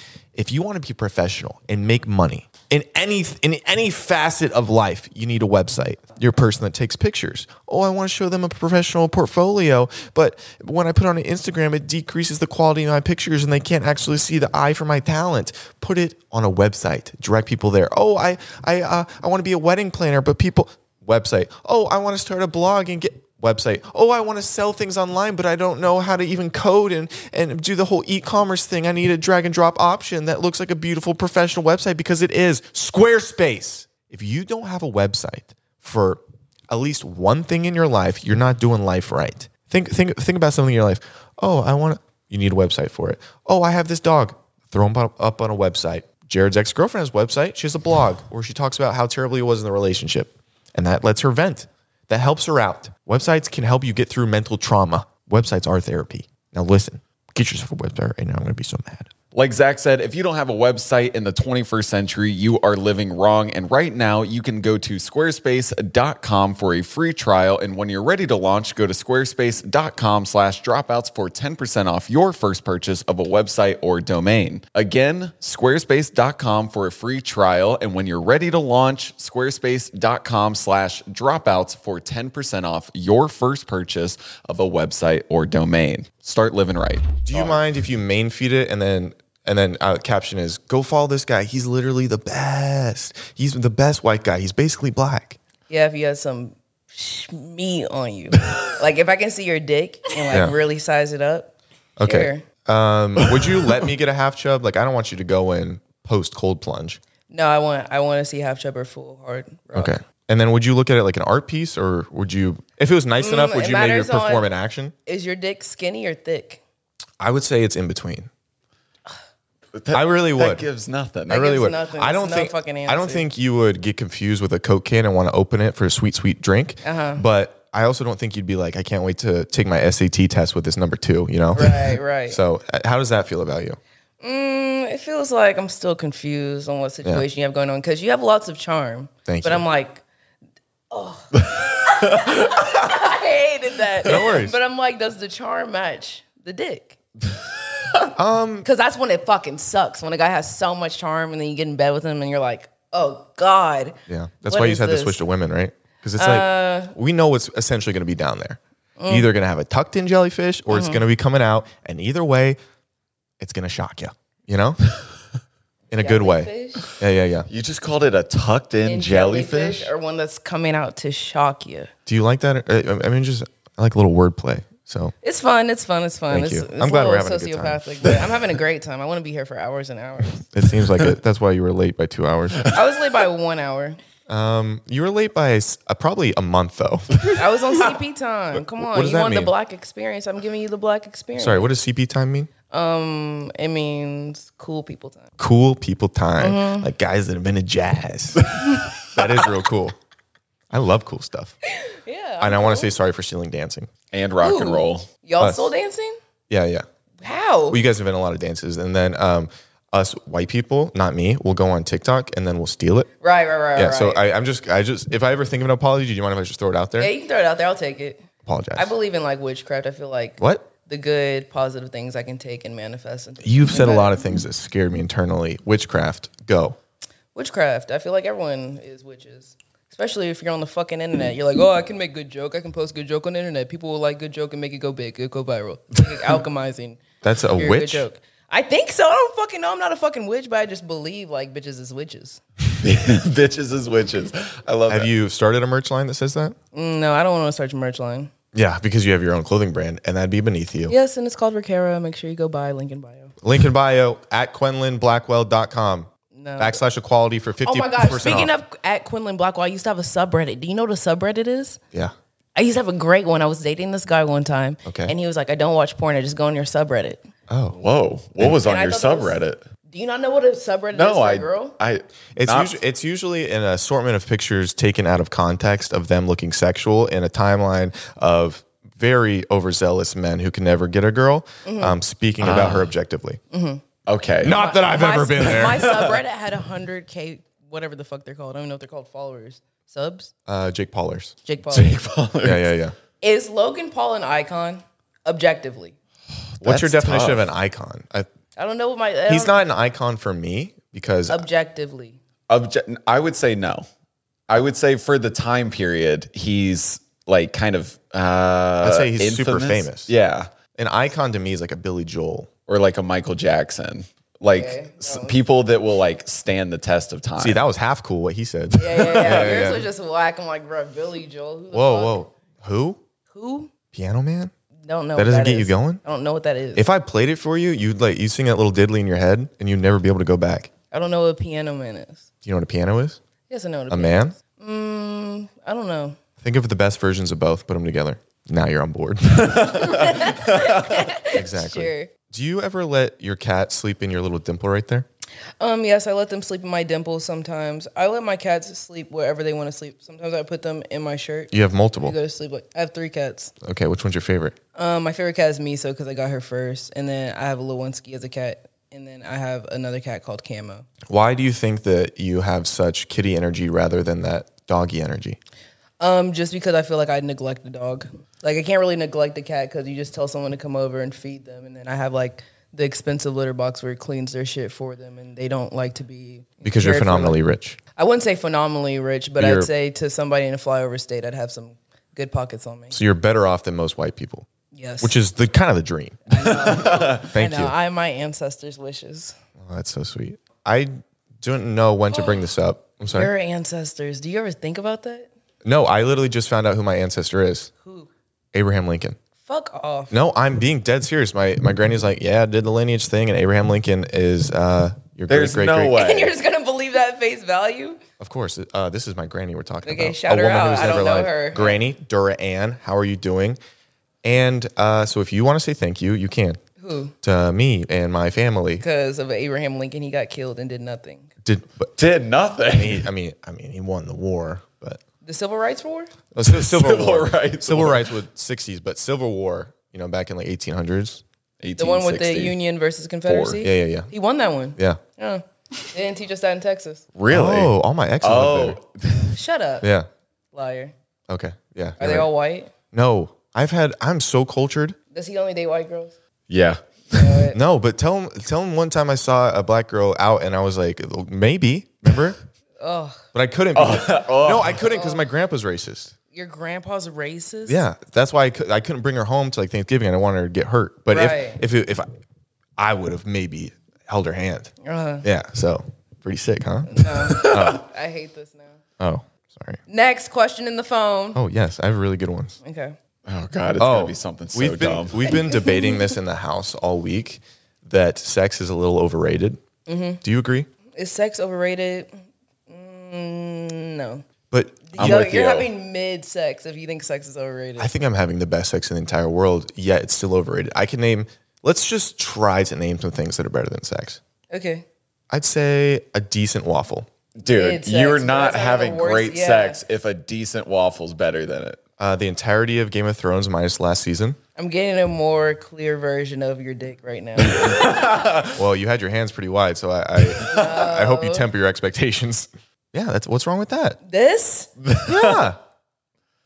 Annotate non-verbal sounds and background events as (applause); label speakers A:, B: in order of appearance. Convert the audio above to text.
A: if you want to be professional and make money in any in any facet of life, you need a website. You're a person that takes pictures. Oh, I want to show them a professional portfolio, but when I put on an Instagram, it decreases the quality of my pictures, and they can't actually see the eye for my talent. Put it on a website. Direct people there. Oh, I I uh, I want to be a wedding planner, but people website. Oh, I want to start a blog and get website. Oh, I want to sell things online, but I don't know how to even code and, and do the whole e commerce thing. I need a drag and drop option that looks like a beautiful professional website because it is Squarespace. If you don't have a website for at least one thing in your life, you're not doing life right. Think, think, think about something in your life. Oh, I want to, you need a website for it. Oh, I have this dog. Throw him up up on a website. Jared's ex girlfriend has a website. She has a blog where she talks about how terrible he was in the relationship. And that lets her vent. That helps her out. Websites can help you get through mental trauma. Websites are therapy. Now, listen, get yourself a website right now. I'm going to be so mad.
B: Like Zach said, if you don't have a website in the 21st century, you are living wrong. And right now, you can go to squarespace.com for a free trial. And when you're ready to launch, go to squarespace.com slash dropouts for 10% off your first purchase of a website or domain. Again, squarespace.com for a free trial. And when you're ready to launch, squarespace.com slash dropouts for 10% off your first purchase of a website or domain. Start living right.
A: Do you mind if you main feed it and then and then uh, caption is go follow this guy. He's literally the best. He's the best white guy. He's basically black.
C: Yeah, if you had some sh- meat
A: (laughs)
C: on you, like if I can see your dick and like
A: Yeah.
C: really size it up.
A: Okay.
C: sure.
A: Um, would you let me get a half chub? Like I don't want you to go in post cold plunge.
C: No, I want I want to see half chub or full hard. Rock.
A: Okay. And then would you look at it like an art piece or would you if it was nice enough, would
C: Mm, it
A: you maybe
C: matters
A: perform
C: on-
A: an action?
C: Is your dick skinny or thick?
A: I would say it's in between. I really
B: That
A: would.
B: gives nothing.
A: I really
C: gives
A: would.
C: nothing.
A: I
C: It's
A: don't
C: no
A: think
C: fucking
A: I don't
C: answer.
A: think you would get confused with a Coke can and want to open it for a sweet, sweet drink.
C: Uh-huh.
A: But I also don't think you'd be like, I can't wait to take my SAT test with this number two. You know,
C: Right, right.
A: (laughs) So, uh, how does that feel about you?
C: Mm, it feels like I'm still confused on what situation you have going on because you have lots of charm.
A: Thank
C: but
A: you.
C: I'm like,
A: (laughs)
C: oh, (laughs) I hated that.
A: No worries.
C: But I'm like, does the charm match
A: (laughs)
C: the dick? um, because that's when it fucking sucks when a guy has so much charm and then you get in bed with him and you're like, oh god.
A: Yeah, that's
C: what
A: why you
C: is
A: had
C: this? Uh,
A: to switch to women, right? Because it's like we know what's essentially going to be down there.
C: mm.
A: You're either going to have a tucked in jellyfish or it's
C: Mm-hmm.
A: going to be coming out, and either way, it's going to shock you. You
C: (laughs)
A: know, in a good way.
C: Jellyfish?
A: Yeah, yeah, yeah.
B: You just called it a tucked in
C: And
B: jellyfish?
C: or one that's coming out to shock you.
A: Do you like that? Uh, I I mean, just I like a little wordplay. So
C: It's fun. It's fun. It's fun.
A: Thank
C: it's,
A: you.
C: it's
A: I'm glad we're
C: little
A: having a good time.
C: sociopathic, but I'm having a great time. I want to be here for hours and hours.
A: it seems like (laughs) it. That's why you were late by two hours.
C: I was late by one hour.
A: You were late by s- uh, probably a month though.
C: I was on CP time. Come on,
A: does
C: you
A: that
C: want the
A: mean?
C: black experience? I'm giving you the black experience.
A: Sorry, what does CP time mean?
C: it means cool people time.
A: Cool people time, like guys that have been to (laughs) jazz. that is real cool. I love cool stuff,
C: Yeah,
A: and I want to say sorry for stealing dancing.
B: and rock and
C: Ooh.
B: roll.
C: y'all
A: us.
C: still dancing?
A: Yeah, yeah.
C: How?
A: Well, you guys have been in a lot of dances, and then um, us white people, not me, will go on TikTok and then we'll steal it.
C: right, right, right.
A: Yeah.
C: right.
A: So I, I'm just, I just, if I ever think of an apology, do you mind if I just throw it out there?
C: yeah, you can throw it out there. I'll take it.
A: Apologize.
C: I believe in like witchcraft. I feel like
A: what?
C: the good, positive things I can take and manifest. into-
A: You've said a lot of things that scared me internally. Witchcraft. Go.
C: witchcraft. I feel like everyone is witches. Especially if you're on the fucking internet, you're like, oh, I can make good joke. I can post good joke on the internet. People will like good joke and make it go big, it go viral.
A: (laughs)
C: It's like alchemizing.
A: That's a
C: your good
A: witch.
C: joke. I think so. I don't fucking know. I'm not a fucking witch, but I just believe like bitches is witches.
B: Bitches is witches. I love
A: Have
B: that.
A: you started a merch line that says that?
C: Mm, No, I don't want to start a merch line.
A: Yeah, because you have your own clothing brand, and that'd be beneath you.
C: Yes, and it's called Recara. Make sure you go buy link in bio.
A: Link in bio at quenlinblackwell.com.
C: No.
A: Backslash equality for 50%
C: Oh my gosh.
A: off.
C: Speaking of at Quinlan Blackwell, I used to have a subreddit. Do you know what a subreddit is?
A: Yeah.
C: I used to have a great one. I was dating this guy one time.
A: Okay.
C: And he was like, I don't watch porn. I just go on your subreddit.
A: Oh.
B: Whoa. What was on
C: I
B: your
C: thought that was-
B: subreddit?
C: Do you not know what a subreddit is
B: No,
C: for
B: I,
C: a girl?
B: I,
A: It's,
B: not-
A: usu- it's usually an assortment of pictures taken out of context of them looking sexual in a timeline of very overzealous men who can never get a girl
C: Mm-hmm.
A: um, speaking about her objectively.
B: okay.
A: Not that I've ever been there. (laughs)
C: My subreddit had 100K, whatever the fuck they're called. I don't even know if they're called followers. Subs?
A: uh, Jake (laughs) Paulers.
C: Jake Paul.
A: Yeah, yeah, yeah.
C: Is Logan Paul an icon? Objectively.
A: What's your
B: That's
A: definition of
B: tough.
A: an icon? I,
C: I don't know what my. I
A: he's not
C: don't-
A: an icon for me because (laughs)
C: Objectively.
B: Obje- I would say no. I would say for the time period, he's like kind of. Uh,
A: I'd say he's super
B: infamous.
A: famous.
B: Yeah,
A: an icon to me is like a Billy Joel.
B: or like a Michael Jackson, like s- people that will like stand the test of time.
A: See, that was half cool what he said.
C: Yeah, yeah, yeah. Yours was just whack. I'm like, bro, Billy Joel. Who
A: (laughs)
C: the
A: Whoa,
C: fuck?
A: whoa. Who?
C: Who?
A: Piano Man?
C: Don't know.
A: That
C: what
A: doesn't get you
C: is.
A: going?
C: I don't know what that is.
A: If I played it for you, you'd like you sing that little diddly in your head and you'd never be able to go back.
C: I don't know what a piano man is.
A: Do you know what a piano is?
C: Yes, I know what a,
A: A
C: piano
A: man?
C: is. I don't know.
A: Think of the best versions of both, put them together. Now you're on
C: (laughs)
A: board. (laughs) exactly.
C: Sure.
A: Do you ever let your cat sleep in your little dimple right there?
C: Um, yes, I let them sleep in my dimples sometimes. I let my cats sleep wherever they want to sleep. Sometimes I put them in my shirt.
A: You have
C: I go
A: multiple.
C: to sleep. Like, I have three cats.
A: Okay, which one's your favorite?
C: Um, my favorite cat is Miso because I got her first, and then I have a Lewinsky as a cat, and then I have another cat called Camo.
A: Why do you think that you have such kitty energy rather than that doggy energy?
C: Um, just because I feel like I neglect the dog. Like I can't really neglect the cat because you just tell someone to come over and feed them, and then I have like the expensive litter box where it cleans their shit for them, and they don't like to be
A: Because you're
C: cared for.
A: phenomenally rich.
C: I wouldn't say phenomenally rich, but
A: You're-
C: I'd say to somebody in a flyover state, I'd have some good pockets on me.
A: So you're better off than most white people,
C: Yes,
A: which is the kind of the dream. Thank
C: I
A: you.
C: know. I am my ancestors' wishes.
A: Oh, that's so sweet. I don't know when to bring this up. I'm sorry.
C: Your ancestors. Do you ever think about that?
A: No, I literally just found out who my ancestor is. Who? Abraham Lincoln.
C: Fuck off.
A: No, I'm being dead serious. My my granny's like, yeah, I did the lineage thing, and Abraham Lincoln is uh, your
B: There's
A: great great
B: no
A: great.
B: way.
C: (laughs) And you're just gonna believe that at face value?
A: Of course, uh, this is my granny we're talking
C: Okay,
A: about.
C: shout her out. I don't know
A: alive.
C: her.
A: Granny Dura Ann, how are you doing? And uh, so, if you want to say thank you, you can. Who? To me and my family.
C: Because of Abraham Lincoln, he got killed and did nothing.
A: Did but
B: Did nothing.
A: he, I mean, I mean, he won the war, but
C: The Civil Rights War?
A: Oh, so (laughs) Civil, (laughs)
B: Civil
A: War.
B: Rights
A: Civil
B: War.
A: Rights (laughs) was 60s, but Civil War, you know, back in like 1800s.
C: (laughs) The one with the Union versus Confederacy?
A: Yeah, yeah, yeah.
C: He won that one.
A: Yeah.
C: Yeah. They didn't teach us that in Texas.
B: Really?
A: Oh, all my exes.
B: Oh,
A: Oh.
C: Shut up,
A: Yeah.
C: liar.
A: Okay. Yeah.
C: Are they all white?
A: No, I've had. I'm so cultured.
C: Does he only date white girls?
A: (laughs)
B: yeah. Oh,
A: No, but tell him. Tell him one time I saw a black girl out, and I was like, maybe. Remember?
C: Oh,
A: But I couldn't.
B: Oh, (laughs)
A: because- No, I couldn't because my grandpa's racist.
C: your grandpa's racist?
A: Yeah, that's why I, could, I couldn't bring her home to like Thanksgiving. I didn't want her to get hurt. But
C: Right.
A: if if it, if I, I would have maybe held her hand.
C: Uh,
A: Yeah. So pretty sick, huh?
C: I hate this now.
A: Oh, sorry.
C: Next question in the phone.
A: Oh yes, I have really good ones.
C: Okay.
B: Oh God, it's gonna be something so
A: we've been,
B: dumb.
A: We've been debating this in the house all week that sex is a little overrated. Do you agree?
C: Is sex overrated? Mm, no.
A: But
B: I'm
C: you're
B: with
C: you're
B: you.
C: having mid sex if you think sex is overrated.
A: I think I'm having the best sex in the entire world, yet it's still overrated. I can name, let's just try to name some things that are better than sex.
C: okay.
A: I'd say a decent waffle.
B: Dude,
C: It's
B: you're
C: sex, but
B: not
C: that's not the
B: having
C: worst-
B: great
C: yeah.
B: sex if a decent waffle's better than it.
A: Uh, the entirety of Game of Thrones minus last season.
C: I'm getting a more clear version of your dick
A: (laughs)
C: right now.
A: Well, you had your hands pretty wide, so I I, I hope you temper your expectations. Yeah, that's what's wrong with that.
C: this?
A: Yeah.